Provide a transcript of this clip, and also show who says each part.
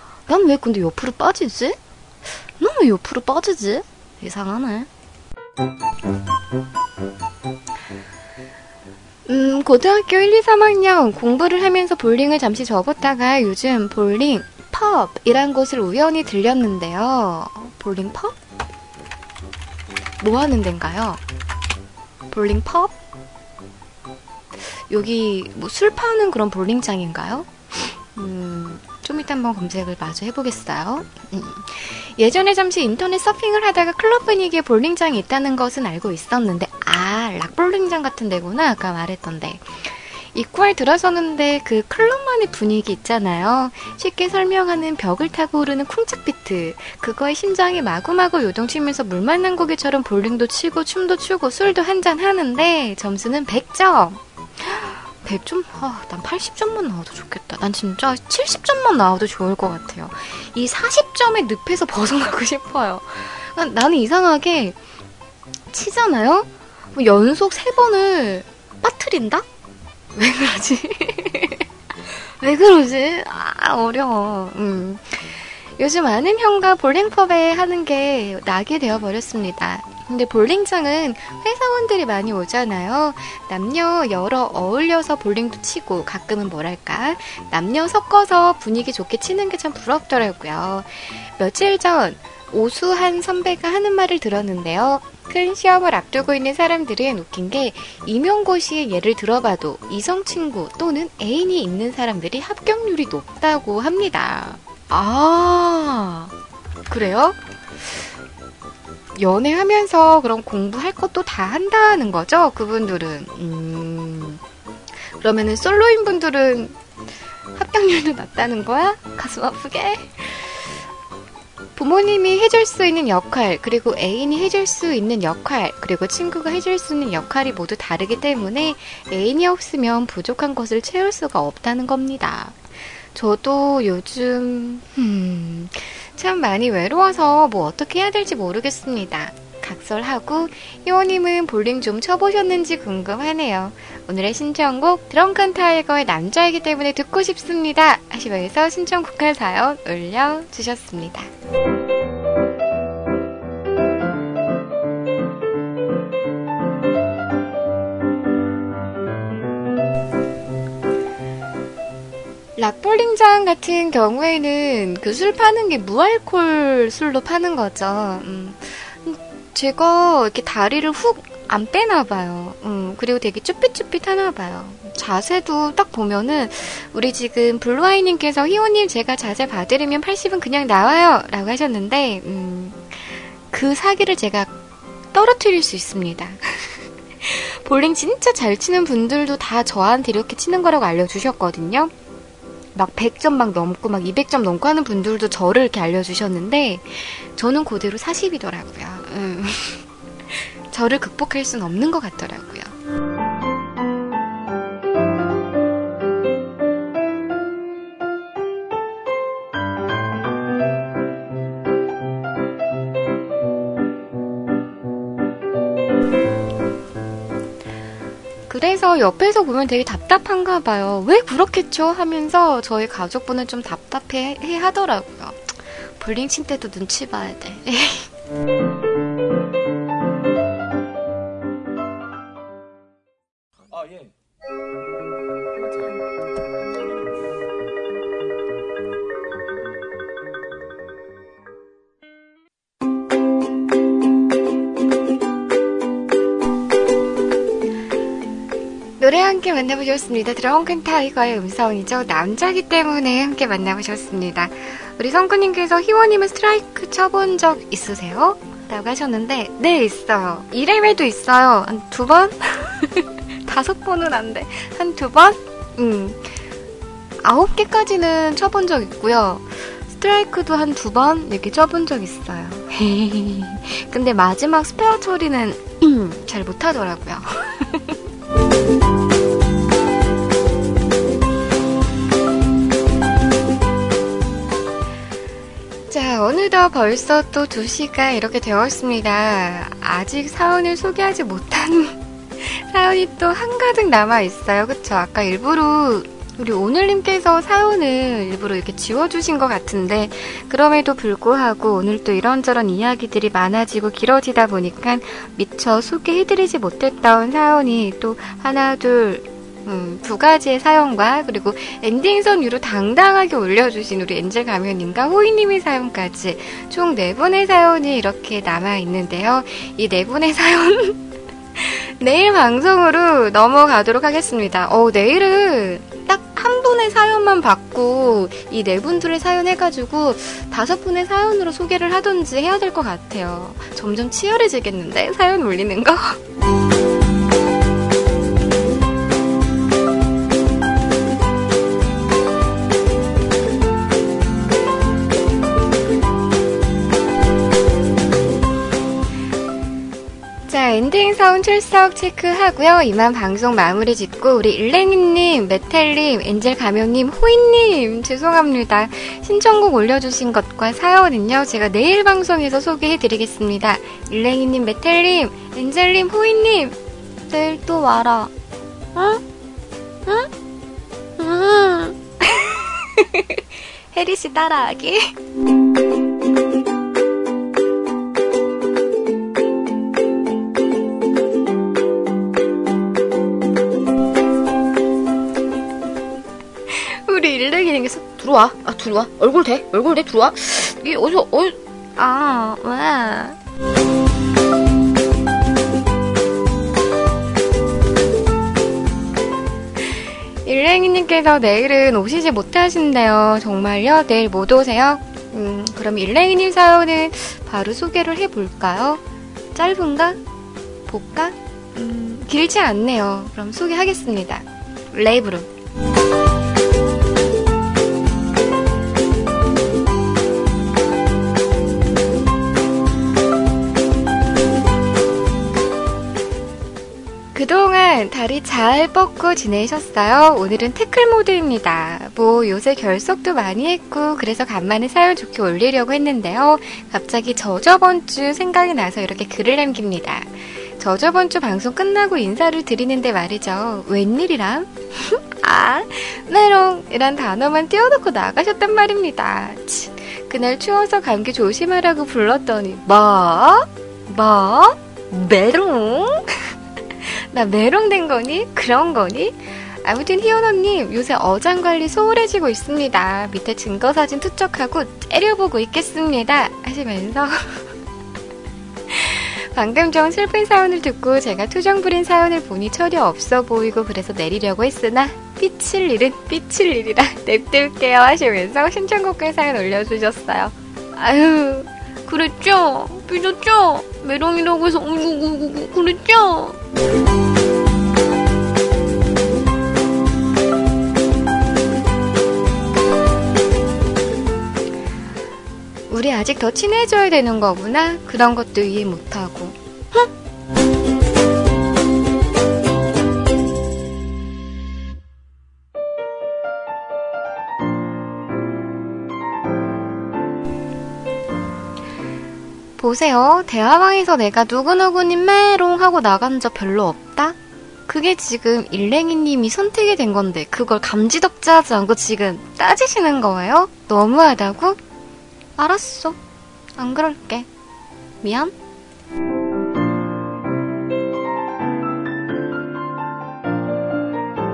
Speaker 1: 난 왜 근데 옆으로 빠지지? 난 왜 옆으로 빠지지? 이상하네. 음, 고등학교 1, 2, 3학년 공부를 하면서 볼링을 잠시 접었다가 요즘 볼링 펍이란 곳을 우연히 들렸는데요. 볼링 펍? 뭐 하는 데인가요? 볼링 펍? 여기 뭐 술 파는 그런 볼링장인가요? 음, 좀 이따 한번 검색을 마저 해보겠어요. 음. 예전에 잠시 인터넷 서핑을 하다가 클럽 분위기에 볼링장이 있다는 것은 알고 있었는데, 아, 락볼링장 같은 데구나. 아까 말했던데. 입구에 들어서는데 그 클럽만의 분위기 있잖아요. 쉽게 설명하는 벽을 타고 오르는 쿵짝 비트. 그거에 심장이 마구마구 요동치면서 물 만난 고기처럼 볼링도 치고 춤도 추고 술도 한잔 하는데 점수는 100점. 100점? 아, 난 80점만 나와도 좋겠다. 난 진짜 70점만 나와도 좋을 것 같아요. 이 40점의 늪에서 벗어나고 싶어요. 나는 이상하게 치잖아요? 뭐 연속 3번을 빠트린다? 왜 그러지? 왜 그러지? 아, 어려워. 음. 요즘 아는 형과 볼링펍에 하는 게 낙이 되어버렸습니다. 근데 볼링장은 회사원들이 많이 오잖아요. 남녀 여러 어울려서 볼링도 치고 가끔은 뭐랄까 남녀 섞어서 분위기 좋게 치는 게 참 부럽더라고요. 며칠 전 오수한 선배가 하는 말을 들었는데요. 큰 시험을 앞두고 있는 사람들은 웃긴 게 임용고시의 예를 들어봐도 이성 친구 또는 애인이 있는 사람들이 합격률이 높다고 합니다. 아, 그래요? 연애하면서 그런 공부할 것도 다 한다는 거죠? 그분들은. 음, 그러면은 솔로인 분들은 합격률도 낮다는 거야? 가슴 아프게? 부모님이 해줄 수 있는 역할, 그리고 애인이 해줄 수 있는 역할, 그리고 친구가 해줄 수 있는 역할이 모두 다르기 때문에 애인이 없으면 부족한 것을 채울 수가 없다는 겁니다. 저도 요즘, 음, 참 많이 외로워서 뭐 어떻게 해야 될지 모르겠습니다. 각설하고 희원님은 볼링 좀 쳐보셨는지 궁금하네요. 오늘의 신청곡 드렁큰 타이거의 남자이기 때문에 듣고 싶습니다. 하시면서 신청곡한 사연 올려주셨습니다. 락볼링장 같은 경우에는 그 술 파는 게 무알콜 술로 파는 거죠. 음, 제가 이렇게 다리를 훅 안 빼나 봐요. 음, 그리고 되게 쭈삣쭈삣하나 봐요. 자세도 딱 보면은 우리 지금 블루아이님께서 희원님 제가 자세 봐드리면 80은 그냥 나와요 라고 하셨는데 음, 그 사기를 제가 떨어뜨릴 수 있습니다. 볼링 진짜 잘 치는 분들도 다 저한테 이렇게 치는 거라고 알려주셨거든요. 막 100점 막 넘고 막 200점 넘고 하는 분들도 저를 이렇게 알려주셨는데 저는 그대로 40이더라고요. 음. 저를 극복할 수는 없는 것 같더라고요. 그래서 옆에서 보면 되게 답답한가 봐요. 왜 그렇겠죠? 하면서 저희 가족분은 좀 답답해 하더라고요. 볼링 친 때도 눈치 봐야 돼. 노래 함께 만나보셨습니다. 드렁큰 타이거의 음성이죠. 남자기 때문에 함께 만나보셨습니다. 우리 성구님께서 희원님은 스트라이크 쳐본 적 있으세요? 라고 하셨는데, 네, 있어요. 1회에도 있어요. 한 두 번? 다섯 번은 안 돼. 한 두 번? 음. 아홉 개까지는 쳐본 적 있고요. 스트라이크도 한 두 번 이렇게 쳐본 적 있어요. 근데 마지막 스페어 처리는 잘 못하더라고요. 자, 어느덧 벌써 또 2시가 이렇게 되었습니다. 아직 사연을 소개하지 못한 사연이 또 한가득 남아 있어요. 그쵸? 아까 일부러 우리 오늘님께서 사연을 일부러 이렇게 지워주신 것 같은데, 그럼에도 불구하고 오늘 또 이런저런 이야기들이 많아지고 길어지다 보니까 미처 소개해드리지 못했던 사연이 또 하나, 둘, 음, 두 가지의 사연과 그리고 엔딩선 위로 당당하게 올려주신 우리 엔젤 가면님과 호이님의 사연까지 총 네 분의 사연이 이렇게 남아 있는데요. 이 네 분의 사연 내일 방송으로 넘어가도록 하겠습니다. 어, 내일은 딱 한 분의 사연만 받고 이 네 분들의 사연 해가지고 다섯 분의 사연으로 소개를 하든지 해야 될 것 같아요. 점점 치열해지겠는데? 사연 올리는 거? 엔딩 사운 출석 체크하고요. 이만 방송 마무리 짓고 우리 일랭이님, 메텔님, 엔젤 가명님, 호이님 죄송합니다. 신청곡 올려주신 것과 사연은요. 제가 내일 방송에서 소개해드리겠습니다. 일랭이님, 메텔님, 엔젤님, 호이님 내일 또 와라. 응? 응? 응? 혜리씨 따라하기. 들어와. 아 들어와. 얼굴 대. 얼굴 대 들어와. 이 어디서 어? 아 왜? 일랭이님께서 내일은 오시지 못하신대요. 정말요? 내일 못 오세요? 음, 그럼 일랭이님 사연은 바로 소개를 해볼까요? 짧은가? 볼까? 음, 길지 않네요. 그럼 소개하겠습니다. 레이브로. 그동안 다리 잘 뻗고 지내셨어요? 오늘은 태클 모드입니다. 뭐 요새 결석도 많이 했고 그래서 간만에 사연 좋게 올리려고 했는데요. 갑자기 저 저번 주 생각이 나서 이렇게 글을 남깁니다. 저 저번 주 방송 끝나고 인사를 드리는데 말이죠. 웬일이람? 아, 메롱 이란 단어만 띄워놓고 나가셨단 말입니다. 치, 그날 추워서 감기 조심하라고 불렀더니 뭐? 뭐? 메롱? 나 메롱된 거니? 그런 거니? 아무튼 희원언님 요새 어장 관리 소홀해지고 있습니다. 밑에 증거 사진 투척하고 때려보고 있겠습니다. 하시면서 방금 전 슬픈 사연을 듣고 제가 투정 부린 사연을 보니 철이 없어 보이고 그래서 내리려고 했으나 삐칠 일은 삐칠 일이라 냅둘게요 하시면서 신청곡과 사연 올려주셨어요. 아유 그랬죠? 삐졌죠? 메롱이라고 해서 우구구구 그랬죠? 우리 아직 더 친해져야 되는 거구나. 그런 것도 이해 못하고. 보세요. 대화방에서 내가 누구누구님 메롱 하고 나간 적 별로 없다? 그게 지금 일랭이님이 선택이 된 건데 그걸 감지덕지 하지 않고 지금 따지시는 거예요? 너무하다고? 알았어. 안 그럴게. 미안.